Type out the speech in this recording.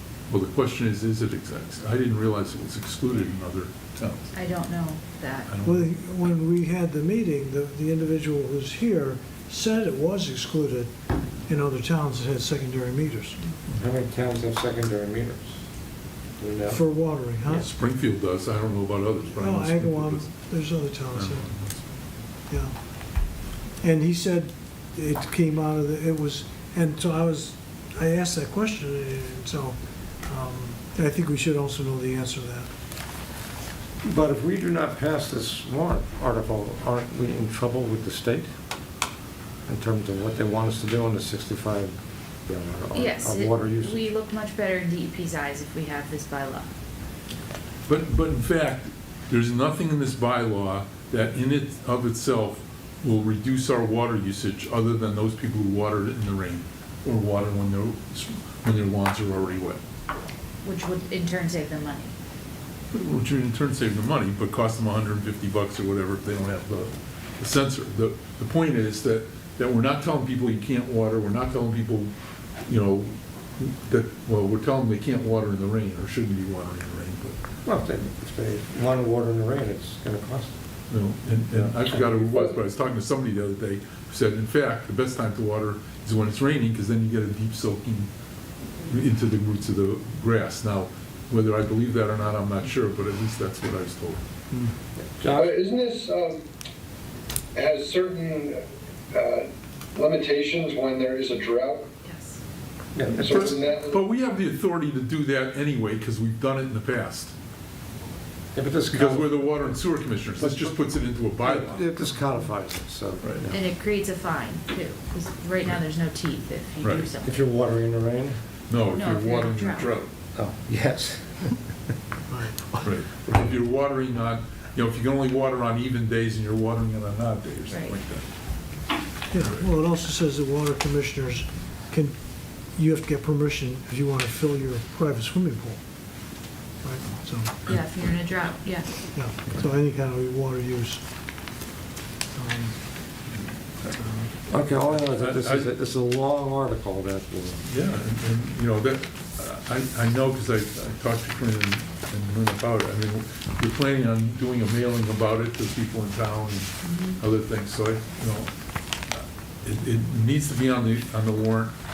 Well, the question is, is it exact? I didn't realize it was excluded in other towns. I don't know that. I don't- When, when we had the meeting, the, the individual who's here said it was excluded in other towns that had secondary meters How many towns have secondary meters? Do we know? for watering, huh? Springfield does, I don't know about others, but I No, know Springfield Agawam, does. there's other I towns, don't know. that- yeah. And he said it came out of, the. it was, and so I was, I asked that question, and so um, I think we should also know the answer to that. But if we do not pass this warrant article, aren't we in trouble with the state in terms of what they want us to do on the 65 gallon or- Yes, or water it- use? we look much better in DEP's eyes if we have this by law. But, but in fact, there's nothing in this bylaw that in it of itself will reduce our water usage other than those people who water it in the rain or water when their, when their lawns are already wet. which would in turn save them money. Which would in turn save them money, but cost them hundred and fifty bucks or whatever if they don't have the the sensor. The, the point is that, that we're not telling people you can't water, we're not telling people, you know, that, well, we're telling them they can't water in the rain or shouldn't be watering in the rain, but Well, if they, if they want to water in the rain, it's going to cost them. You know, and, and I forgot who it was, but I was talking to somebody the other day who said, in fact, the best time to water is when it's raining, because then you get a deep soaking into the roots of the grass. Now, whether I believe that or not, I'm not sure, but at least that's what I was told. Josh? But Isn't this, um, has certain uh, limitations when there is a drought? Yes. Yeah, it's- So isn't that- But we have the authority to do that anyway, because we've done it in the past, yeah, but this because codi- we're the water and sewer commissioners. This just puts it into a bylaw. It just codifies it, so. Right. yeah. And it creates a fine too, because right now there's no teeth if you do Right. If you're something. watering in the rain? No, if No, you're if you're watering in a drought. drought. Oh, yes. Right. If you're watering on, you know, if you can only water on even days and you're watering on an odd day or something Right. like that. Yeah, well, it also says that water commissioners can, you have to get permission if you want to fill your private swimming pool. Right, so, Yeah, if you're in a drought, yeah. yeah, so any kind of water use. Um, Okay, all I know is that this I- is, a- this is a long article that will, Yeah, and, and, you know, that, I, I know, because I, I talked to Corinne and and Lynn about it, I mean, we're planning on doing a mailing about it to people in town and other things, so I, you know, it, it needs to be on the, on the warrant,